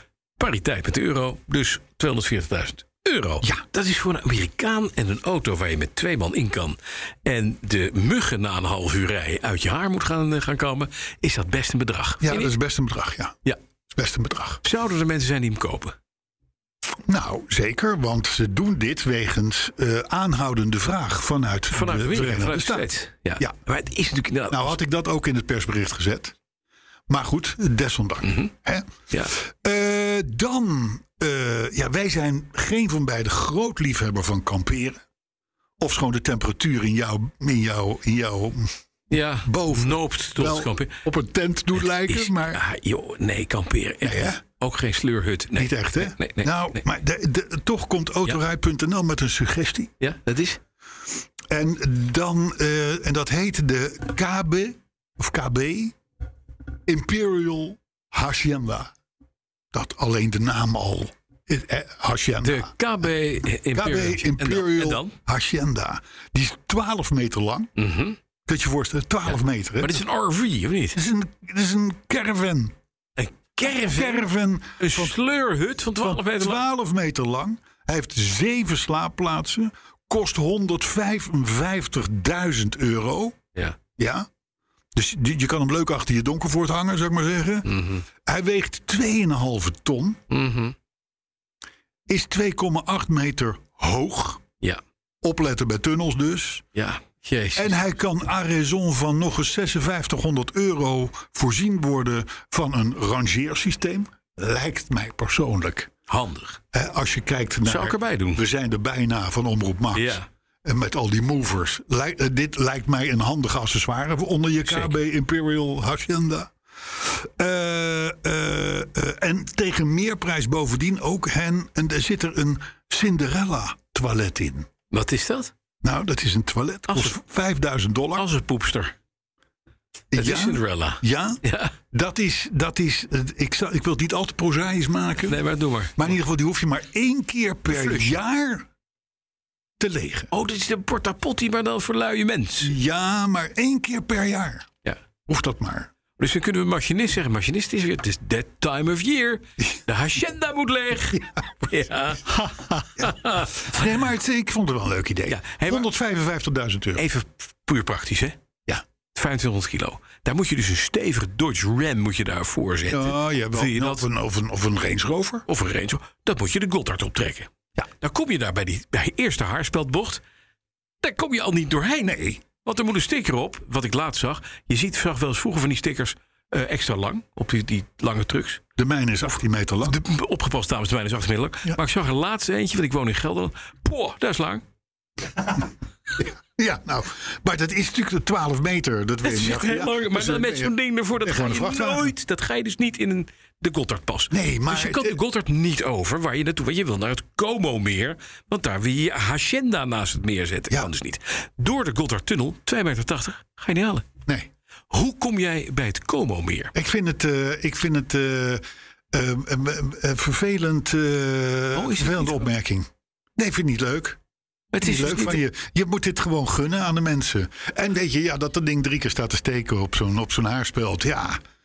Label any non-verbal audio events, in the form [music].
pariteit met de euro, dus 240.000 euro. Ja, dat is voor een Amerikaan en een auto waar je met twee man in kan... en de muggen na een half uur rijden uit je haar moet gaan, eh, gaan komen... is dat best een bedrag. Ja, dus- En- dat is best een bedrag, ja. ja. Dat is best een bedrag. Zouden er mensen zijn die hem kopen? Nou, zeker, want ze doen dit wegens eh, aanhoudende vraag vanuit, Vanuit de Amerika, Verenigde vanuit de Staten. States. Ja. Ja. Maar het is natuurlijk inderdaad... Nou had ik dat ook in het persbericht gezet. Maar goed, desondanks. Mhm. hè? ja. Eh, dan, eh, ja, wij zijn geen van beiden groot liefhebber van kamperen. Of schoon de temperatuur in jouw, in jouw, in jouw ja, boven- Noopt tot wel kamperen. op een tent doet Is- lijken. Maar ah, joh, nee, kamperen. echt. Nee, hè? Ook geen sleurhut. Nee. niet echt, hè? Nee, nee, nee, nou, nee. maar de- de- toch komt autorij.nl met een suggestie. Ja, dat Ah. is? En, dan, eh, en dat heet de KB, of KB Imperial Hacienda. Dat alleen de naam al eh, Hacienda. De KB KB Imperial. En dan? En Imperial dan? Hacienda. Die is 12 meter lang. Kun je je voorstellen, 12 meter. Hè? Mhm. Maar dit is een RV, of niet? Het is een, het is een caravan. Een caravan. Caravan Een sleurhut van 12 meter lang. 12 meter lang. Hij heeft zeven slaapplaatsen. Kost 155.000 euro. Ja. Ja. Dus je, je kan hem leuk achter je donkervoort hangen, zou ik maar zeggen. Hij weegt 2,5 ton. Mhm. Is 2,8 meter hoog. Ja. Opletten bij tunnels dus. Ja. Jezus. En hij kan Arezon van nog eens 5600 euro voorzien worden van een rangeersysteem. Lijkt mij persoonlijk. Handig. Hè, als je kijkt naar. Zou ik erbij doen? We zijn er bijna van Omroep Max. Ja. En met al die movers. Lijk- eh, dit lijkt mij een handige accessoire voor onder je KB Zeker. Imperial Hacienda. Eh, eh, eh, en tegen meerprijs bovendien ook hen. En er zit er een Cinderella toilet in. Wat is dat? Nou, dat is een toilet. Als Kost het- 5000 dollar. Als een poepster. Het ja, is Cinderella. ja, Ja. dat is. Dat is eh, ik, zal- ik wil het niet al te prozaïs maken. Nee, maar doe maar. Maar in ieder geval, die hoef je maar één keer per jaar te legen. Oh, dit is de porta potty, maar dan voor luie mens. Ja, maar één keer per jaar. Ja. Hoeft dat maar. Dus dan kunnen we machinist zeggen. Machinist is weer, het is that time of year. De hacienda moet [laughs] leeg. Ja. Nee, maar het- ik vond het wel een leuk idee. Ja, hey, maar- 155.000 euro. Even puur praktisch, hè? Ja. 2500 kilo. Daar moet je dus een stevige Dodge Ram moet je daarvoor zetten. Ja, ja, Oh, wel. Vind je Of, dat? een, of, een, of een Range Rover. Of een Range Rover. Dat moet je de Goddard optrekken. Ja. Dan kom je daar bij die bij die eerste haarspeldbocht. Daar kom je al niet doorheen. Nee. Want er moet een sticker op, wat ik laatst zag. Je ziet, zag wel eens vroeger van die stickers eh, extra lang. Op die, die lange trucks. De mijne is 18 meter lang. De- opgepast, dames en heren, is achtermiddelijk. Maar ik zag een laatste eentje, want ik woon in Gelderland. Poh, dat is lang. Ja, nou, maar dat is natuurlijk de 12 meter. Dat Dat weet is je. echt heel Ja, lang. Maar dus dan dan met ben je- zo'n ding ervoor, dat echt ga gewoon een je vrachtwagen. nooit. Dat ga je dus niet in een, de Goddard pas. Nee, maar dus je kan het- de Goddard niet over waar je naartoe... want je wil naar het Como-meer... want daar wil je je hacienda naast het meer zetten. Ja. Kan dus niet. Door de Goddard-tunnel, 2,80 meter, ga je niet halen. Nee, Hoe kom jij bij het Como-meer? ik vind het, eh, ik vind het eh, eh, eh, eh, vervelend. Oh, eh, vervelende opmerking. Nee, ik vind het niet leuk. Het Het is leuk dus van niet- je. Je moet dit gewoon gunnen aan de mensen. En weet je, ja, dat dat ding drie keer staat te steken op zo'n op zo'n haarspeld. Ja,